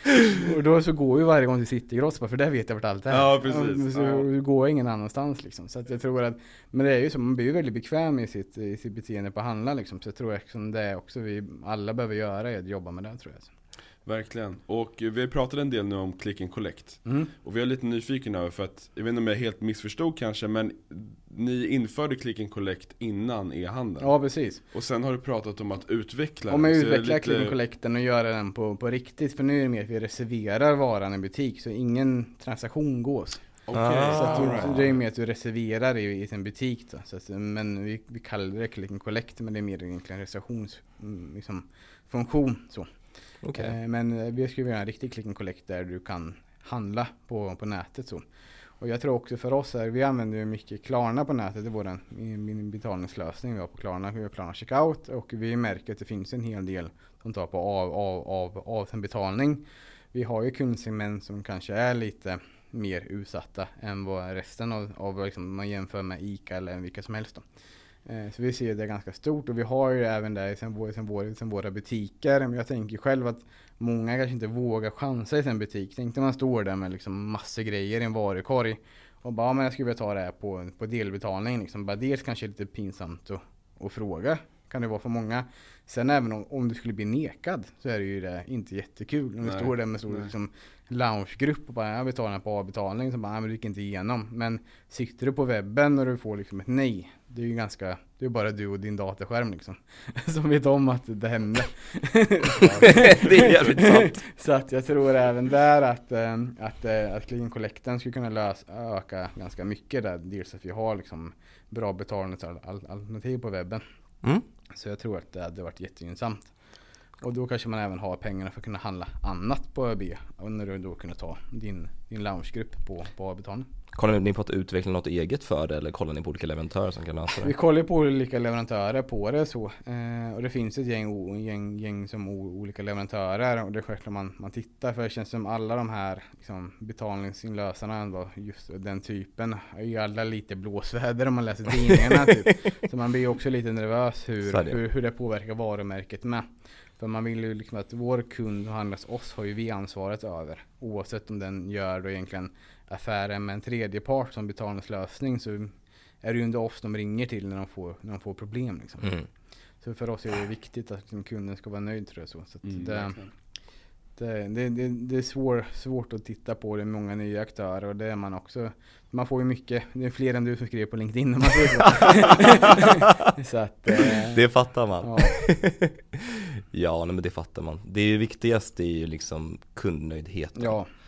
och då så går ju varje gång till Citygross för där vet jag vart allt är. Ja, precis. Så Ja. går jag ingen annanstans liksom. Så jag tror att, men det är ju så, man blir ju väldigt bekväm i sitt, i sitt beteende på att handla liksom. Så jag tror att det är också vi alla behöver göra, är att jobba med det tror jag. Verkligen. Och vi har pratat en del nu om click and collect. Mm. Och vi är lite nyfiken över för att, jag vet inte om jag helt missförstod kanske, men ni införde click and collect innan e-handeln. Ja precis. Och sen har du pratat om att utveckla Om jag den, utvecklar lite- click and collecten och gör den på, på riktigt, för nu är det mer att vi reserverar varan i butik, så ingen transaktion gås. Okej, Ah, Så att du, alright. det är mer att du reserverar i, i sin butik då. Så att, men vi, vi kallar det click and collect men det är mer egentligen reservationsfunktion. Mm, liksom, funktion, så. Okay. Eh, men eh, vi skulle göra en riktig click and collect där du kan handla på, på nätet så. Och jag tror också för oss här, vi använder ju mycket Klarna på nätet, det är vår min betalningslösning vi har på Klarna, vi har Klarna Checkout och vi märker att det finns en hel del som tar på av, av, av, av sin betalning. Vi har ju kundsegment som kanske är lite mer utsatta än vad resten av, av liksom, man jämför med ICA eller vilka som helst. Då. Eh, så vi ser det ganska stort och vi har ju även det sen, vår, sen, vår, sen våra butiker. Men jag tänker själv att många kanske inte vågar chansa i sin butik. Tänk när man står där med liksom massor grejer i en varukorg och bara, men jag skulle vilja ta det här på, på delbetalning. Liksom. Bara dels kanske lite pinsamt att, att fråga kan det vara för många. Sen även om, om du skulle bli nekad så är det ju det inte jättekul. Om du står där med stor liksom, loungegrupp och bara jag betalar på avbetalning så bara nej, men du gick inte igenom. Men sitter du på webben och du får liksom ett nej. Det är ju ganska, det är bara du och din datorskärm liksom. Som vet om att det hände. det är jävligt sant. så att jag tror även där att, äh, att, äh, att clean collecten skulle kunna lösa, öka ganska mycket där. Dels att vi har liksom bra betalningsalternativ på webben. Mm. Så jag tror att det hade varit jättegynnsamt. Och då kanske man även har pengarna för att kunna handla annat på ÖB. Och när du då kunde ta din, din loungegrupp på, på avbetalning. Kollar ni på att utveckla något eget för det eller kollar ni på olika leverantörer som kan lösa det? Vi kollar på olika leverantörer på det så. Eh, och det finns ett gäng, gäng, gäng som olika leverantörer och det är självklart man, man tittar för det känns som alla de här liksom, betalningsinlösarna just den typen, är ju alla lite blåsväder om man läser tidningarna typ. Så man blir också lite nervös hur, hur, hur det påverkar varumärket med. För man vill ju liksom att vår kund och handlas oss har ju vi ansvaret över. Oavsett om den gör då egentligen affären med en tredje part som betalningslösning så är det ju inte oss de ringer till när de får, när de får problem. Liksom. Mm. Så för oss är det viktigt att liksom, kunden ska vara nöjd tror jag. Så. så mm, det, det, det, det, det, är svår, svårt att titta på, det är många nya aktörer och det är man också. Man får ju mycket, det är fler än du som skriver på LinkedIn om man säger så. så att, eh, det fattar man. Ja, ja nej, men det fattar man. Det viktigaste är ju liksom kundnöjdheten. Ja.